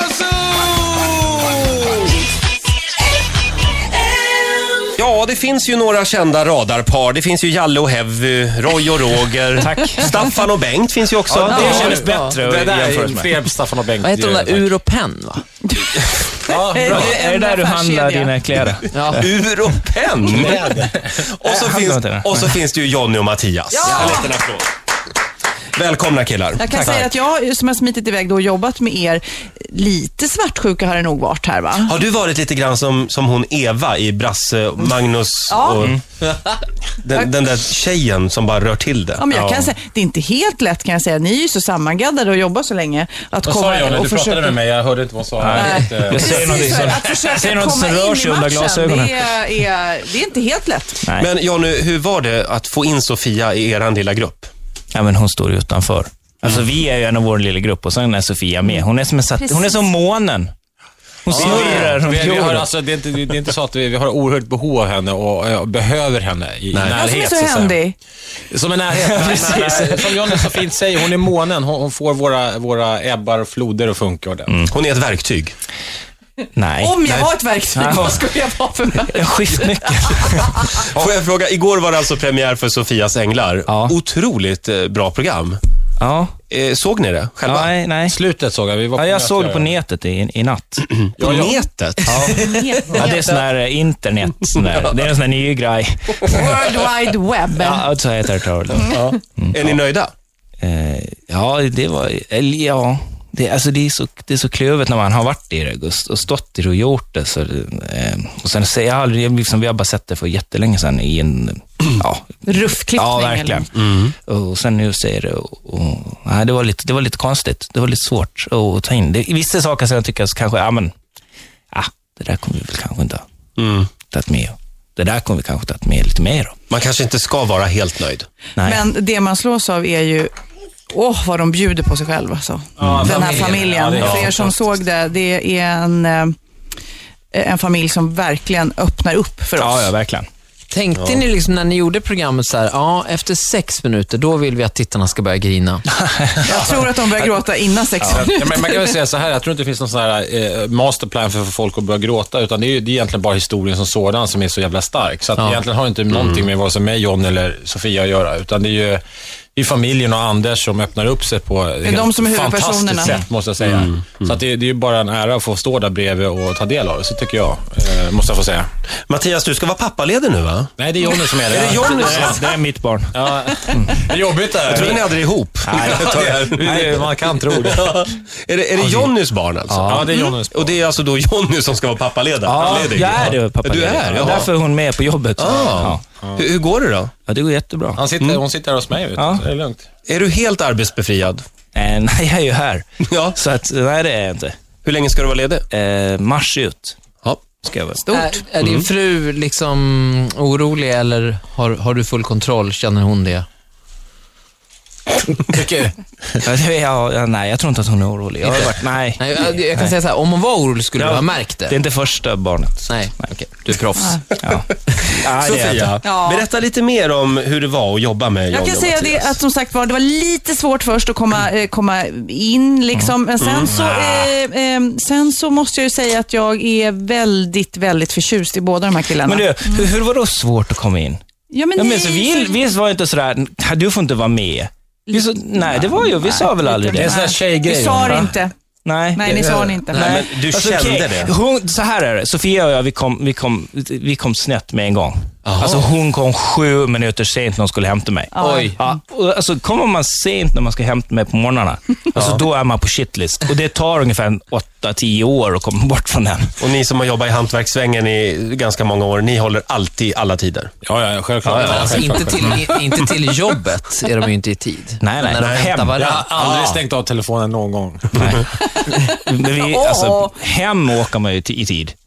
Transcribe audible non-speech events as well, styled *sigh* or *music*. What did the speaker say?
det finns ju några kända radarpar. Det finns ju Jalle och Heavy, Roy och Roger. *laughs* Tack. Staffan och Bengt finns ju också. Ja, Ja. det kändes bättre Det där är jämfört med. fler Staffan och Bengt. Vad heter de där? det är- Ur och penn, va? Ja, Är bra. det- Är det där du handlar dina kläder? Ja. *laughs* Ur och *laughs* penn. och, så handlar finns, inte det. och så finns det ju Jonny och Mattias. Ja! En liten applåd. Välkomna killar. Jag kan säga att jag som har smitit iväg då och jobbat med er, lite svartsjuka har det nog varit här va? Har du varit lite grann som, som hon Eva i Brasse, Magnus Ja. Mm. och *laughs* den, den där tjejen som bara rör till det? Ja, men jag kan säga, det är inte helt lätt kan jag säga. Ni är ju så sammangaddade och jobbar så länge. Att Vad komma sa Johnny? och Du pratade med mig. Jag hörde inte vad hon sa. Nej. Jag vet Jag inte. säger någonting som- att försöka säger något som komma rör in sig i under matchen, glasögonen. Det är, är, det är inte helt lätt. Nej. Men Jonny, hur var det att få in Sofia i eran lilla grupp? Ja, men hon står ju utanför. Alltså Mm. vi är ju en av vår lilla grupp och sen är Sofia med. Hon är som, en sat- hon är som månen. Hon snurrar runt Vi, vi har, jorden. alltså, det, är inte, det är inte så att vi, vi har oerhört behov av henne och eh, behöver henne i Nej. Jag närhet. som är så så att säga. händig. Som en *laughs* närhet. Men, men, eh, som Johnny så fint säger, hon är månen. Hon, hon får våra, våra ebbar och floder att funka ordentligt. Mm. Hon är ett verktyg. Nej. Om jag var ett verktyg, Nej. vad skulle jag vara för *laughs* verktyg? En skiftnyckel. Får jag fråga, igår var det alltså premiär för Sofias änglar. Ja. Otroligt eh, bra program. Ja. Eh, såg ni det själva? Nej, nej. Slutet såg jag. Vi var på Ja, jag möte. såg det på nätet i, i natt. På Ja, ja. nätet? Ja, det är sån här eh, internet. Sån där. Det är en sån här ny grej. World Wide Web. Ja, så heter det tror jag. Mm. Mm. Är ni nöjda? Eh, ja, det var... Eller ja. Det, alltså det, är så, det är så klövet när man har varit i det och, st- och stått i det och gjort det. Så, eh, och sen säger jag aldrig, liksom, vi har bara sett det för jättelänge sedan i en... *clears throat* Ja, Ruffklippning. ja eller- verkligen. Mm. Och sen nu säger det, och, och, nej, det, var lite, det var lite konstigt. Det var lite svårt att ta in. Det, vissa saker som jag tycker så kanske, ja men, ja, det där kommer vi väl kanske inte ha tagit med. Det där kommer vi kanske tagit med lite mer då. Mm. Man kanske inte ska vara helt nöjd. Nej. Men det man slås av är ju Åh, vad de bjuder på sig själva. Alltså. Den här familjen. familjen. Ja, det är För er som såg det, det är en, eh, en familj som verkligen öppnar upp för oss. ja, ja, verkligen. Tänkte ni liksom när ni gjorde programmet så här, ja, efter sex minuter, då vill vi att tittarna ska börja grina. Jag tror att de börjar gråta innan sex. Ja, men man kan väl säga så här, jag tror inte det finns någon sån här eh, masterplan för att få folk att börja gråta, utan det är, ju, det är egentligen bara historien som sådan som är så jävla stark. Så att egentligen har det inte någonting med vare sig mig, John eller Sofia att göra, utan det är ju det är familjen och Anders som öppnar upp sig på ett de som är huvudpersonerna. fantastiskt sätt, måste jag säga. Så att det, det är ju bara en ära att få stå där bredvid och ta del av det, så tycker jag, eh, måste jag få säga. Mattias, du ska vara pappaledig nu va? Nej, det är Johnny som är det. Är det Johnny som- Det är mitt barn. Ja. Det är jobbigt det Jag trodde *laughs* ni här. hade det ihop. *laughs* Nej, man kan tro det. är det, är det Jonnys barn alltså? Ja, det är Johnnys Och det är alltså då Jonny som ska vara pappaledig? Ja, ledig? jag är det, pappa. Du är? ja. Jaha. Därför är hon med på jobbet. Ah. Ja. Hur, hur går det då? ja, det går jättebra. Han sitter, Hon sitter här hos mig, vet du, Ja. så det är lugnt. Är du helt arbetsbefriad? *laughs* Eh, *laughs* nej, jag är ju här. Ja. Så att, nej, det är jag inte. Hur länge ska du vara ledig? Eh, mars ut, Ja. ska jag väl. Är, är din fru liksom orolig eller har, har du full kontroll? Känner hon det? Tycker, Ja, det- ja, ja, nej, jag tror inte att hon är orolig. Jag har varit, nej. Nej, jag, jag kan säga så här, om hon var orolig skulle Ja, du ha märkt det. Det är inte första barnet. Nej, okej. Du är proffs. Ja. Ja, det är jag. Sofia, Ja. berätta lite mer om hur det var att jobba med Jag Johnny kan och säga det Mattias. att som sagt var, det var lite svårt först att komma, eh, komma in liksom. Men sen så, eh, eh, sen så måste jag ju säga att jag är väldigt, väldigt förtjust i båda de här killarna. Men du, hur, hur var det svårt att komma in? ja, men Ja, ni- men så vi, vi var inte sådär, "Nej, du får inte vara med. Vi så, nej, det var ju, vi sa väl aldrig det är en det. sån här tjejgrej. Vi sa det va? inte. Nej. Nej, ni sa det inte. Nej, men du Alltså, kände okej. det. Hon, så här är det, Sofia och jag, vi kom, vi kom, vi kom snett med en gång. Alltså hon kom sju minuter sent när hon skulle hämta mig. Oj. Ja, och alltså kommer man sent när man ska hämta mig på morgnarna, alltså då är man på shitlist. Och det tar ungefär en 8-10 år att komma bort *laughs* från den. Och ni som har jobbat i hantverkssvängen i ganska många år, ni håller alltid alla tider. Ja, ja, självklart. Ja, ja, Alltså, inte, till, i- inte till jobbet är de ju inte i tid. Nej, nej. När de Nej. hämtar Hem. Jag varandra. har aldrig stängt av telefonen någon gång. Men vi, Åh. alltså, hem åker man ju ti- i tid.